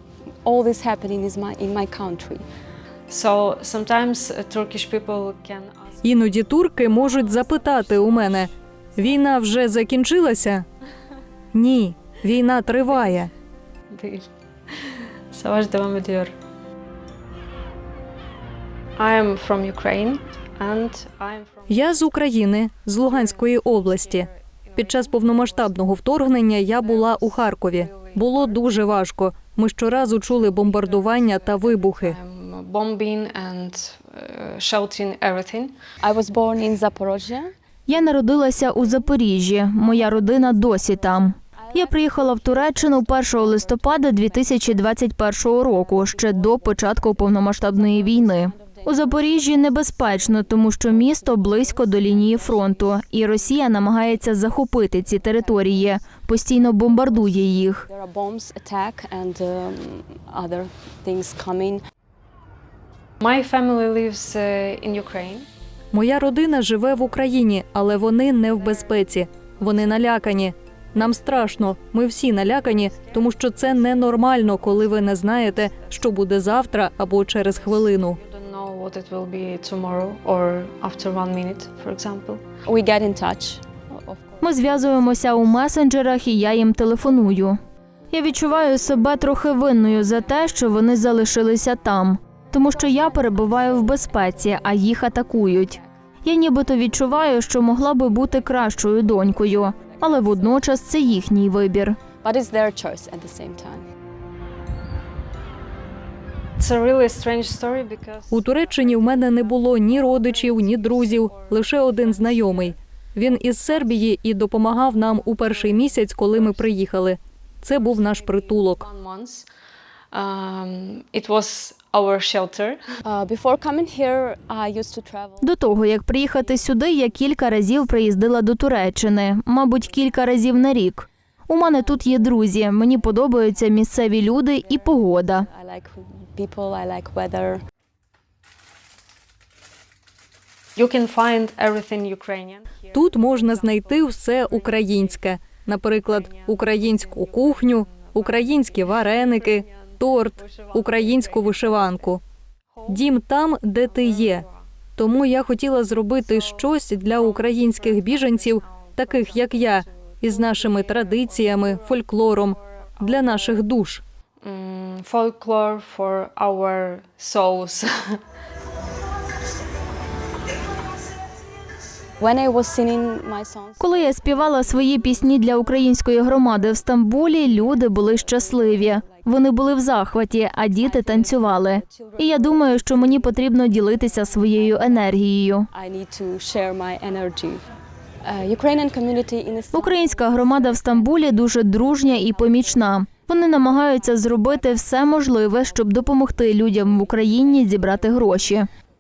So sometimes uh, Turkish people can ask, Іноді турки можуть запитати у мене: війна вже закінчилася? Ні, війна değil. Savaş devam ediyor. I am from Ukraine and I am from Я з України, з Луганської області. Під час повномасштабного вторгнення я була у Харкові. Було дуже важко. Ми щоразу чули бомбардування та вибухи. Bombing and uh, shouting everything. I was born in Zaporozhye. Я народилася у Запоріжжі. Моя родина досі там. Я приїхала в Туреччину 1 листопада 2021 року, ще до початку повномасштабної війни. У Запоріжжі небезпечно, тому що місто близько до лінії фронту, і Росія намагається захопити ці території, постійно бомбардує їх. My family lives uh, in Ukraine. Моя родина живе в Україні, але вони не в безпеці. Вони налякані. Нам страшно. Ми всі налякані, тому що це ненормально, коли ви не знаєте, що буде завтра або через хвилину. What it will be tomorrow or after one minute, for example. We get in touch. Ми зв'язуємося у месенджерах, і я їм телефоную. Я відчуваю себе трохи винною за те, що вони залишилися там, тому що я перебуваю в безпеці, а їх атакують. Я нібито відчуваю, що могла би бути кращою донькою, але водночас це їхній вибір. У Туреччині в мене не було ні родичів, ні друзів, лише один знайомий. Він із Сербії і допомагав нам у перший місяць, коли ми приїхали. Це був наш притулок. it was our shelter. Uh, before coming here, I used to travel. До того як приїхати сюди, я кілька разів приїздила до Туреччини, мабуть, кілька разів на рік. У мене тут є друзі. Мені подобаються місцеві люди і погода. I like people, I like weather. You can find everything Ukrainian. Тут можна знайти все українське, наприклад, українську кухню, українські вареники, торт, українську вишиванку. Дім там, де ти є. Тому я хотіла зробити щось для українських біженців, таких як я, із нашими традиціями, фольклором, для наших душ. Folklore for our souls. Коли я співала свої пісні для української громади в Стамбулі, люди були щасливі. Вони були в захваті, а діти танцювали. І я думаю, що мені потрібно ділитися своєю енергією. Uh. Українська громада в Стамбулі дуже дружня і помічна. Вони намагаються зробити все можливе, щоб допомогти людям в Україні зібрати гроші.